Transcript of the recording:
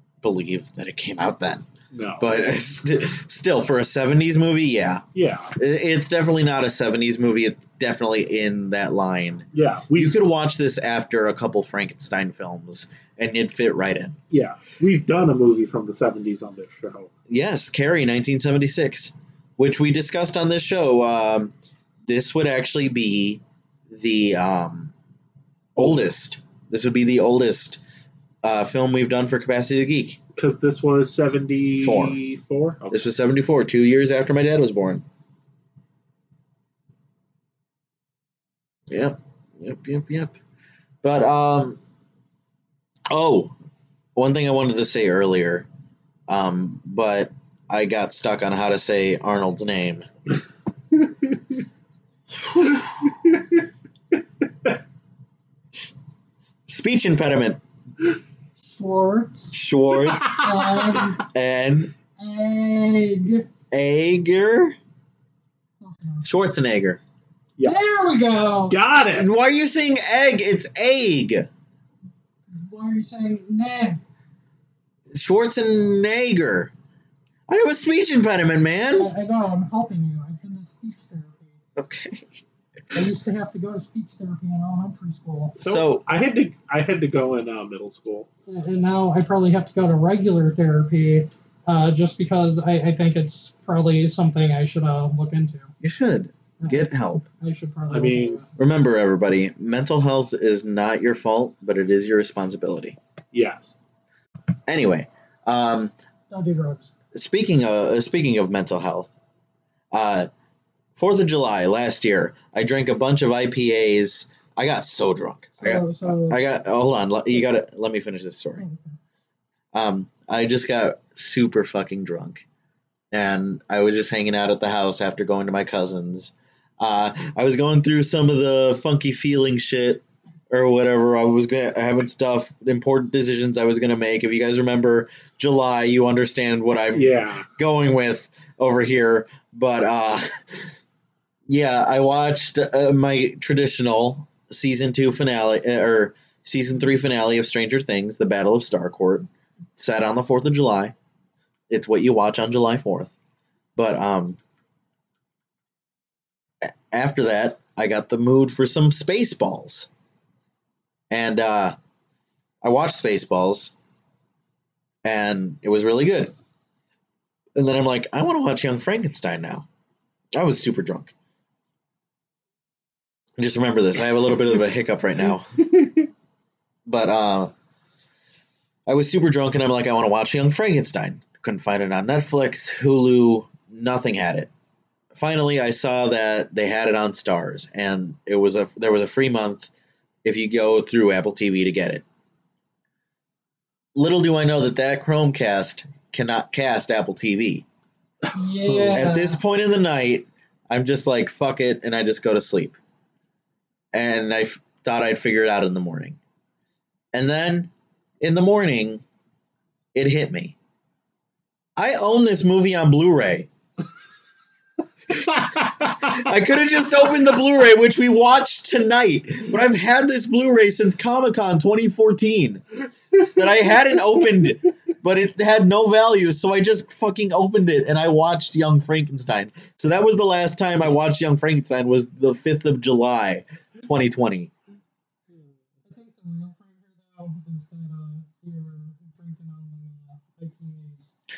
believe that it came out then no. but st- still for a 70s movie yeah yeah, I- it's definitely not a 70s movie it's definitely in that line yeah, we you could watch this after a couple frankenstein films and it'd fit right in yeah we've done a movie from the seventies on this show. yes carrie 1976 which we discussed on this show um, this would actually be the um, oldest this would be the oldest uh, film we've done for capacity the geek because this was 74. Okay. this was 74 two years after my dad was born yep yep yep yep but um oh one thing i wanted to say earlier um but i got stuck on how to say arnold's name speech impediment Schwartz. schwartz Egg. and Egg. Ager Close enough. schwarzenegger Yes. There we go. Got it. And why are you saying egg? It's egg. Why are you saying nah? Schwarzenegger. I have a speech impediment, I, man. I know. I'm helping you. I've been to speech therapy. Okay. I used to have to go to speech therapy in elementary school, So, So- I had to I had to go in uh, middle school. and now I probably have to go to regular therapy, uh, just because I, I think it's probably something I should uh, look into. You should get help. I should probably. I mean- look into Remember, everybody, mental health is not your fault, but it is your responsibility. Yes. Anyway, um, it. don't do drugs. speaking of uh, speaking of mental health, uh, Fourth of July last year, I drank a bunch of IPAs. I got so drunk. I got, So, so I got. Hold on, let- you gotta let me finish this story. Um, I just got super fucking drunk, and I was just hanging out at the house after going to my cousins. Uh, I was going through some of the funky feeling shit or whatever. I was gonna having stuff important decisions I was gonna make. If you guys remember July, you understand what I'm Yeah. going with over here. But uh, yeah, I watched uh, my traditional season two finale uh, or season three finale of Stranger Things, The Battle of Starcourt, set on the Fourth of July. It's what you watch on July Fourth. But um, a- after that, I got the mood for some Spaceballs, and uh, I watched Spaceballs, and it was really good. And then I'm like, I want to watch Young Frankenstein now. I was super drunk. Just remember this. I have a little bit of a hiccup right now. but uh, I was super drunk and I'm like, I want to watch Young Frankenstein. Couldn't find it on Netflix, Hulu, nothing had it. Finally, I saw that they had it on Stars and it was a there was a free month if you go through Apple TV to get it. Little do I know that that Chromecast cannot cast Apple TV. Yeah. At this point in the night, I'm just like, fuck it, and I just go to sleep. And I f- thought I'd figure it out in the morning. And then in the morning, it hit me. I own this movie on Blu ray. I could have just opened the Blu ray, which we watched tonight, but I've had this Blu ray since Comic Con 2014 that I hadn't opened, but it had no value, so I just fucking opened it and I watched Young Frankenstein. So that was the last time I watched Young Frankenstein was the 5th of July, 2020. I think the real thing here, though, is that uh, you're drinking on the uh, IPAs.